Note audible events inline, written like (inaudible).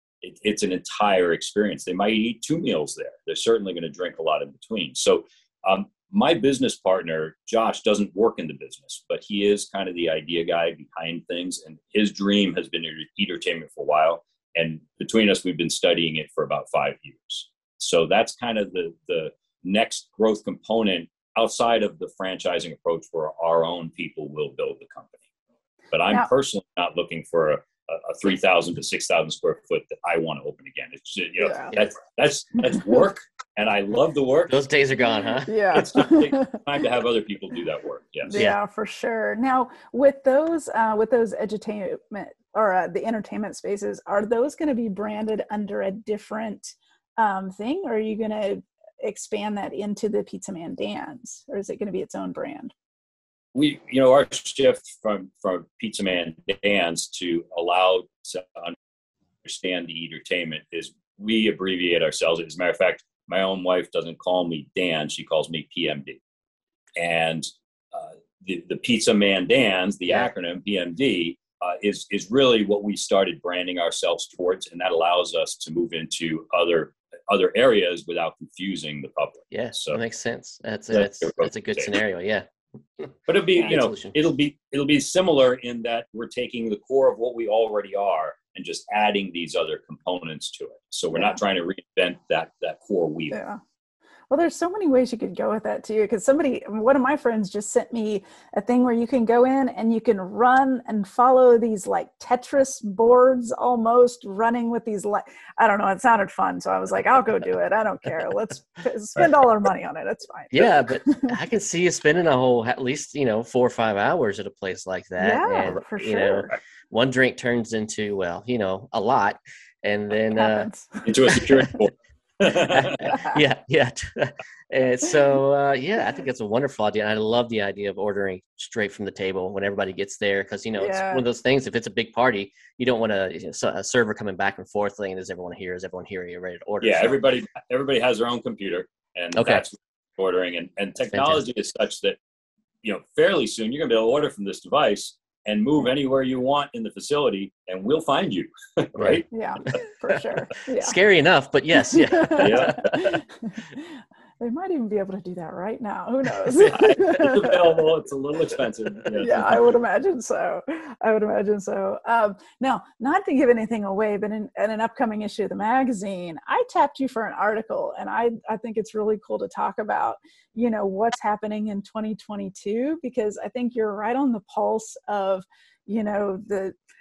It, it's an entire experience. They might eat two meals there. They're certainly going to drink a lot in between. So um, my business partner josh doesn't work in the business but he is kind of the idea guy behind things and his dream has been entertainment for a while and between us, we've been studying it for about five years. So that's kind of the the next growth component outside of the franchising approach where our own people will build the company. But I'm now, personally not looking for a, a 3,000 to 6,000 square foot that I want to open again. It's you know yeah. that's that's that's work, and I love the work. Those days are gone, huh? Yeah, it's just (laughs) time to have other people do that work. Yes. Yeah, yeah. for sure. Now with those uh, with those edutainment or uh, the entertainment spaces, are those going to be branded under a different um, thing, or are you going to expand that into the Pizza Man Dan's, or is it going to be its own brand? We, you know, our shift from from Pizza Man Dan's to allow to understand the entertainment is we abbreviate ourselves. As a matter of fact, my own wife doesn't call me Dan; she calls me PMD. And uh, the the Pizza Man Dan's, the acronym PMD, uh, is is really what we started branding ourselves towards, and that allows us to move into other other areas without confusing the public. Yeah, so that makes sense. That's a, that's, that's a good scenario. Yeah. (laughs) but it'll be yeah, you know solution. it'll be it'll be similar in that we're taking the core of what we already are and just adding these other components to it. So we're yeah. not trying to reinvent that that core wheel. Yeah. Well, there's so many ways you could go with that too. Because somebody, one of my friends, just sent me a thing where you can go in and you can run and follow these like Tetris boards, almost running with these. Like I don't know. It sounded fun, so I was like, I'll go do it. I don't care. Let's spend all our money on it. It's fine. Yeah, (laughs) but I can see you spending a whole at least you know four or five hours at a place like that. Yeah, and, for sure. You know, one drink turns into well, you know, a lot and then uh, into a security board. (laughs) yeah, yeah. and so, uh, yeah, I think that's a wonderful idea. I love the idea of ordering straight from the table when everybody gets there because you know yeah. it's one of those things. If it's a big party, you don't want to you know, a server coming back and forth saying, "Does everyone here? Is everyone here? Are you ready to order?" Yeah, so, everybody everybody has their own computer, and okay. that's ordering. And and technology is such that you know fairly soon you're going to be able to order from this device and move anywhere you want in the facility and we'll find you (laughs) right. Yeah for sure. (laughs) Yeah. scary enough but yes yeah, (laughs) yeah. They might even be able to do that right now. Who (laughs) knows? (laughs) It's available. It's a little expensive. Yeah. yeah. i would imagine so. I would imagine so. Um, now not to give anything away but in, in, an upcoming issue of the magazine i tapped you for an article and i i think it's really cool to talk about you know what's happening in 2022 because i think you're right on the pulse of you know the